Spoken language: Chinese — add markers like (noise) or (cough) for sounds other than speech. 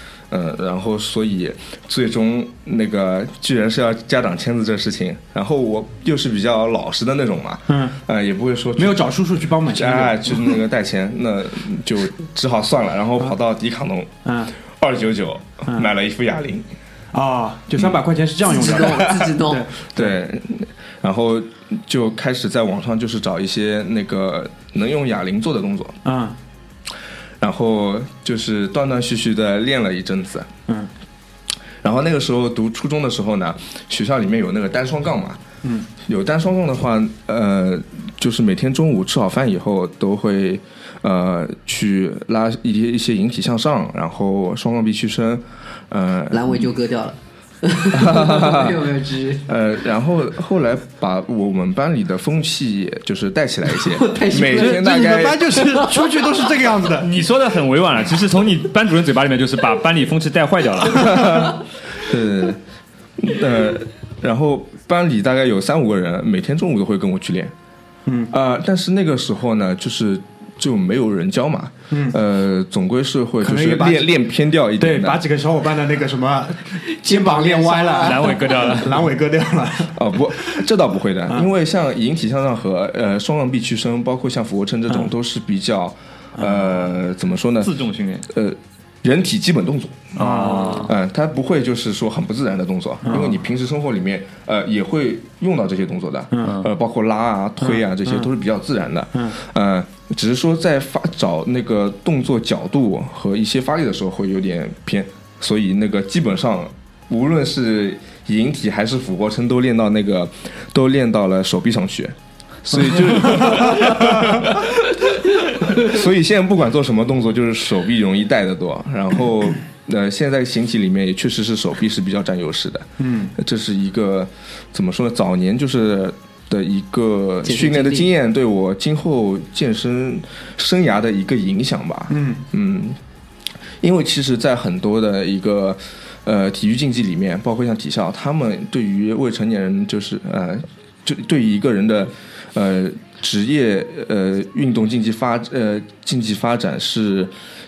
嗯，然后所以最终那个居然是要家长签字这事情，然后我又是比较老实的那种嘛，嗯，呃，也不会说没有找叔叔去帮忙。哎，就是那个代签，那就只好算了，然后跑到迪卡侬嗯，二九九嗯买了一副哑铃，哦，就三百块钱是这样自用 (laughs) 己的。弄，自己弄对，对，然后就开始在网上就是找一些那个能用哑铃做的动作，嗯然后就是断断续续的练了一阵子，嗯然后那个时候读初中的时候呢，学校里面有那个单双杠嘛，嗯，有单双杠的话，呃，就是每天中午吃好饭以后都会呃去拉一些一些引体向上，然后双杠臂屈伸，呃阑尾就割掉了。没有没有，只是呃，然后后来把我们班里的风气也就是带起来一些 (laughs) 带，起来每天大你们班概。就是 (laughs) 出去都是这个样子的。你说的很委婉了，啊其实从你班主任嘴巴里面就是把班里风气带坏掉了。 (laughs) 对，呃，然后班里大概有三五个人，每天中午都会跟我去练。嗯啊、但是那个时候呢，就是就没有人教嘛。嗯，呃，总归是会可就能是也把练练偏掉一对，点的。把几个小伙伴的那个什 (laughs) 么肩膀练歪了，阑尾割 (laughs) 掉了，阑尾割掉了。哦不，这倒不会啊的，因为像引体向上和呃双杠臂屈伸，包括像俯卧撑这啊种，都是比较呃怎么说呢？自重训练。呃，人体基本动作啊，嗯、它不会就是说很不自然的动作，因为你平时生活里面呃也会用到这些动作的，呃，包括拉啊、推啊、这些都是比较自然的，嗯、呃，只是说在发找那个动作角度和一些发力的时候会有点偏，所以那个基本上无论是引体还是俯卧撑都练到那个都练到了手臂上去。所以就， (laughs) 所以现在不管做什么动作，就是手臂容易带得多。然后，呃，现在形体里面也确实是手臂是比较占优势的。嗯，这是一个怎么说呢？早年就是的一个健身训练的经历经验，对我今后健身生涯的一个影响吧。嗯嗯，因为其实，在很多的一个呃体育竞技里面，包括像体校，他们对于未成年人就是呃，就对于一个人的呃职业呃运动竞技发呃竞技发展是